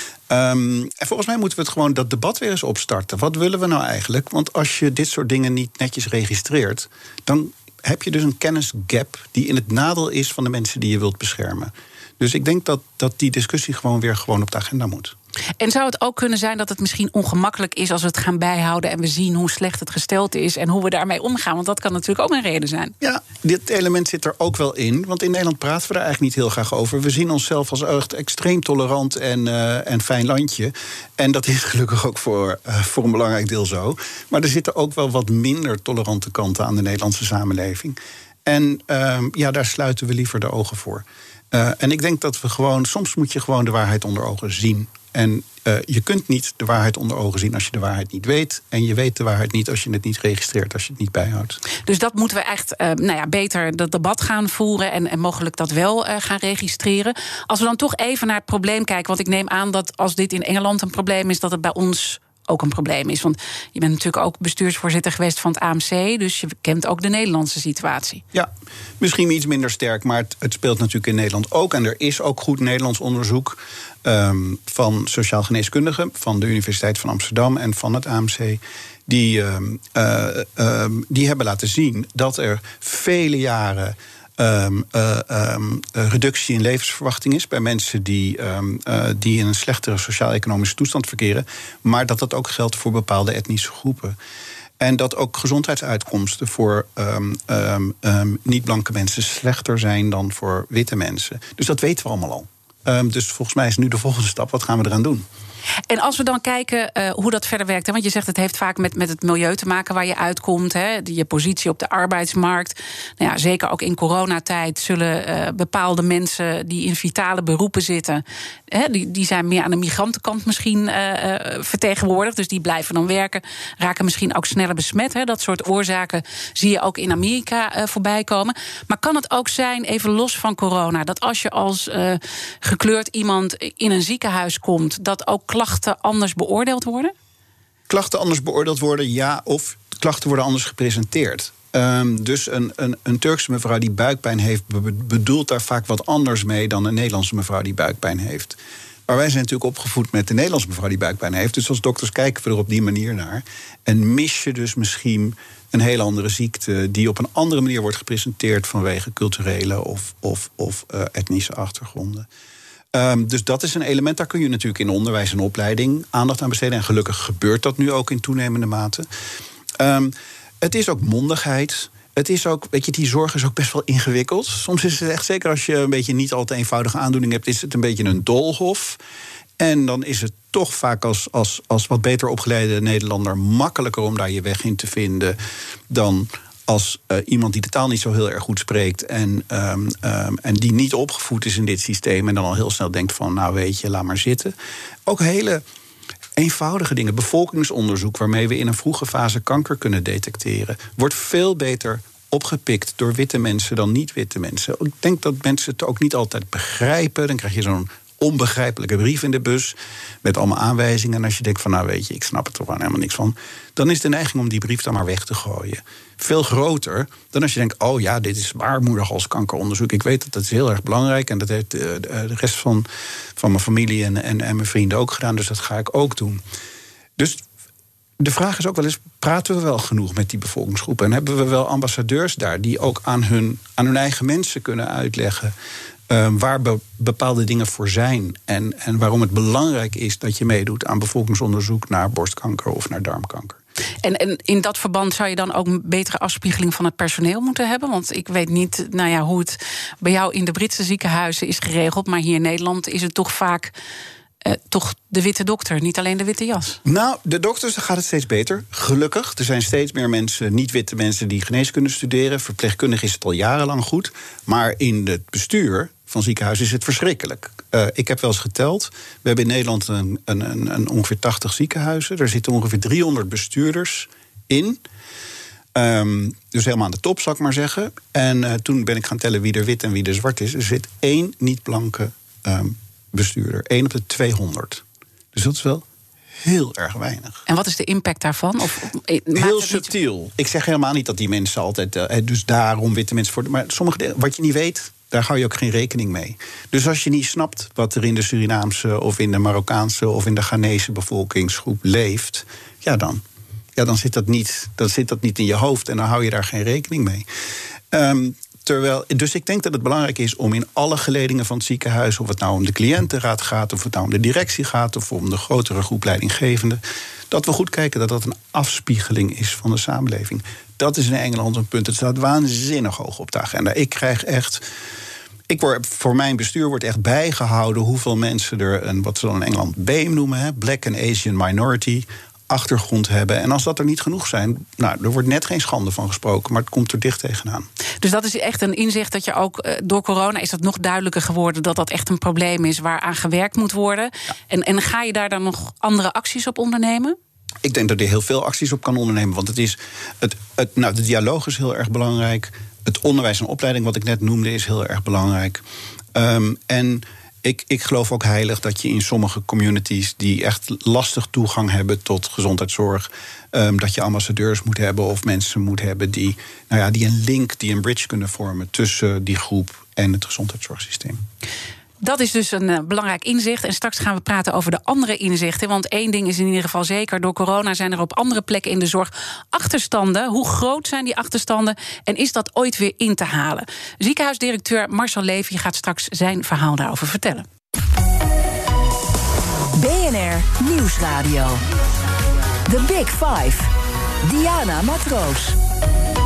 Um, en volgens mij moeten we het gewoon dat debat weer eens opstarten. Wat willen we nou eigenlijk? Want als je dit soort dingen niet netjes registreert, dan heb je dus een kennisgap die in het nadeel is van de mensen die je wilt beschermen. Dus ik denk dat, dat die discussie gewoon weer gewoon op de agenda moet. En zou het ook kunnen zijn dat het misschien ongemakkelijk is als we het gaan bijhouden en we zien hoe slecht het gesteld is en hoe we daarmee omgaan? Want dat kan natuurlijk ook een reden zijn. Ja, dit element zit er ook wel in. Want in Nederland praten we daar eigenlijk niet heel graag over. We zien onszelf als echt extreem tolerant en, uh, en fijn landje. En dat is gelukkig ook voor, uh, voor een belangrijk deel zo. Maar er zitten ook wel wat minder tolerante kanten aan de Nederlandse samenleving. En uh, ja, daar sluiten we liever de ogen voor. Uh, en ik denk dat we gewoon, soms moet je gewoon de waarheid onder ogen zien. En uh, je kunt niet de waarheid onder ogen zien als je de waarheid niet weet. En je weet de waarheid niet als je het niet registreert, als je het niet bijhoudt. Dus dat moeten we echt uh, nou ja, beter dat debat gaan voeren en, en mogelijk dat wel gaan registreren. Als we dan toch even naar het probleem kijken. Want ik neem aan dat als dit in Engeland een probleem is, dat het bij ons ook een probleem is. Want je bent natuurlijk ook bestuursvoorzitter geweest van het AMC, dus je kent ook de Nederlandse situatie. Ja, misschien iets minder sterk, maar het, speelt natuurlijk in Nederland ook. En er is ook goed Nederlands onderzoek um, van sociaal geneeskundigen van de Universiteit van Amsterdam en van het AMC. Die, um, uh, um, die hebben laten zien dat er vele jaren um, uh, um, reductie in levensverwachting is bij mensen die, um, uh, die in een slechtere sociaal-economische toestand verkeren. Maar dat dat ook geldt voor bepaalde etnische groepen. En dat ook gezondheidsuitkomsten voor niet-blanke mensen slechter zijn dan voor witte mensen. Dus dat weten we allemaal al. dus volgens mij is nu de volgende stap: wat gaan we eraan doen? En als we dan kijken uh, hoe dat verder werkt. Hè, want je zegt het heeft vaak met, met het milieu te maken waar je uitkomt. Hè, je positie op de arbeidsmarkt. Nou ja, zeker ook in coronatijd zullen uh, bepaalde mensen die in vitale beroepen zitten. Hè, die, die zijn meer aan de migrantenkant misschien uh, vertegenwoordigd. Dus die blijven dan werken. Raken misschien ook sneller besmet. Hè. Dat soort oorzaken zie je ook in Amerika voorbij komen. Maar kan het ook zijn, even los van corona, dat als je als gekleurd iemand in een ziekenhuis komt, dat ook klachten anders beoordeeld worden? Klachten anders beoordeeld worden, ja. Of klachten worden anders gepresenteerd. Um, dus een, een, een, Turkse mevrouw die buikpijn heeft, bedoelt daar vaak wat anders mee dan een Nederlandse mevrouw die buikpijn heeft. Maar wij zijn natuurlijk opgevoed met de Nederlandse mevrouw die buikpijn heeft. Dus als dokters kijken we er op die manier naar. En mis je dus misschien een hele andere ziekte die op een andere manier wordt gepresenteerd vanwege culturele of, of, of uh, etnische achtergronden. Um, dus dat is een element, daar kun je natuurlijk in onderwijs en opleiding aandacht aan besteden. En gelukkig gebeurt dat nu ook in toenemende mate. Um, het is ook mondigheid. Het is ook, weet je, die zorg is ook best wel ingewikkeld. Soms is het echt, zeker als je een beetje niet al te eenvoudige aandoening hebt, is het een beetje een doolhof. En dan is het toch vaak als, als, als wat beter opgeleide Nederlander makkelijker om daar je weg in te vinden dan als uh, iemand die de taal niet zo heel erg goed spreekt en, um, um, en die niet opgevoed is in dit systeem en dan al heel snel denkt van, nou weet je, laat maar zitten. Ook hele eenvoudige dingen. Bevolkingsonderzoek waarmee we in een vroege fase kanker kunnen detecteren, wordt veel beter opgepikt door witte mensen dan niet-witte mensen. Ik denk dat mensen het ook niet altijd begrijpen. Dan krijg je zo'n onbegrijpelijke brief in de bus. Met allemaal aanwijzingen. En als je denkt van nou weet je, ik snap er toch helemaal niks van. Dan is de neiging om die brief dan maar weg te gooien. Veel groter dan als je denkt, oh ja, dit is baarmoederhalskankeronderzoek. Ik weet dat dat is heel erg belangrijk. En dat heeft de, de rest van, van mijn familie en, en, en mijn vrienden ook gedaan. Dus dat ga ik ook doen. Dus de vraag is ook wel eens: praten we wel genoeg met die bevolkingsgroepen? En hebben we wel ambassadeurs daar die ook aan hun, aan hun eigen mensen kunnen uitleggen Ehm, waar bepaalde dingen voor zijn. En, en waarom het belangrijk is dat je meedoet aan bevolkingsonderzoek naar borstkanker of naar darmkanker. En, en in dat verband zou je dan ook een betere afspiegeling van het personeel moeten hebben? Want ik weet niet nou ja, hoe het bij jou in de Britse ziekenhuizen is geregeld, maar hier in Nederland is het toch vaak uh, toch de witte dokter, niet alleen de witte jas. Nou, de dokters gaat het steeds beter. Gelukkig. Er zijn steeds meer mensen, niet-witte mensen, die geneeskunde studeren. Verpleegkundig is het al jarenlang goed. Maar in het bestuur van ziekenhuizen is het verschrikkelijk. Uh, ik heb wel eens geteld. We hebben in Nederland een, een, een, een ongeveer 80 ziekenhuizen. Er zitten ongeveer 300 bestuurders in. Um, dus helemaal aan de top, zal ik maar zeggen. En uh, toen ben ik gaan tellen wie er wit en wie er zwart is. Er zit één niet-blanke um, bestuurder. 1 op de 200. Dus dat is wel heel erg weinig. En wat is de impact daarvan? Of, eh, heel subtiel. Ik zeg helemaal niet dat die mensen altijd. Uh, dus daarom witte mensen voor. Maar sommige wat je niet weet, daar hou je ook geen rekening mee. Dus als je niet snapt wat er in de Surinaamse of in de Marokkaanse of in de Ghanese bevolkingsgroep leeft, ja dan. Ja, dan zit dat niet, dan zit dat niet in je hoofd en dan hou je daar geen rekening mee. Um, Terwijl, dus ik denk dat het belangrijk is om in alle geledingen van het ziekenhuis, of het nou om de cliëntenraad gaat, of het nou om de directie gaat, of om de grotere groep leidinggevenden, dat we goed kijken dat dat een afspiegeling is van de samenleving. Dat is in Engeland een punt. Het staat waanzinnig hoog op de agenda. Ik krijg echt. Ik word, voor mijn bestuur wordt echt bijgehouden hoeveel mensen er een, wat ze dan in Engeland BAME noemen, hè, Black and Asian Minority, achtergrond hebben. En als dat er niet genoeg zijn, nou, er wordt net geen schande van gesproken, maar het komt er dicht tegenaan. Dus dat is echt een inzicht dat je ook eh, door corona is dat nog duidelijker geworden dat dat echt een probleem is waaraan gewerkt moet worden. En, en ga je daar dan nog andere acties op ondernemen? Ik denk dat je heel veel acties op kan ondernemen. Want het is het, het, nou, de dialoog is heel erg belangrijk. Het onderwijs en opleiding, wat ik net noemde, is heel erg belangrijk. Um, en ik, ik geloof ook heilig dat je in sommige communities die echt lastig toegang hebben tot gezondheidszorg, um, dat je ambassadeurs moet hebben of mensen moet hebben die, nou ja, die een link, die een bridge kunnen vormen tussen die groep en het gezondheidszorgsysteem. Dat is dus een uh, belangrijk inzicht. En straks gaan we praten over de andere inzichten. Want één ding is in ieder geval zeker: door corona zijn er op andere plekken in de zorg achterstanden. Hoe groot zijn die achterstanden en is dat ooit weer in te halen? Ziekenhuisdirecteur Marcel Levy gaat straks zijn verhaal daarover vertellen. BNR Nieuwsradio. The Big Five. Diana Matroos.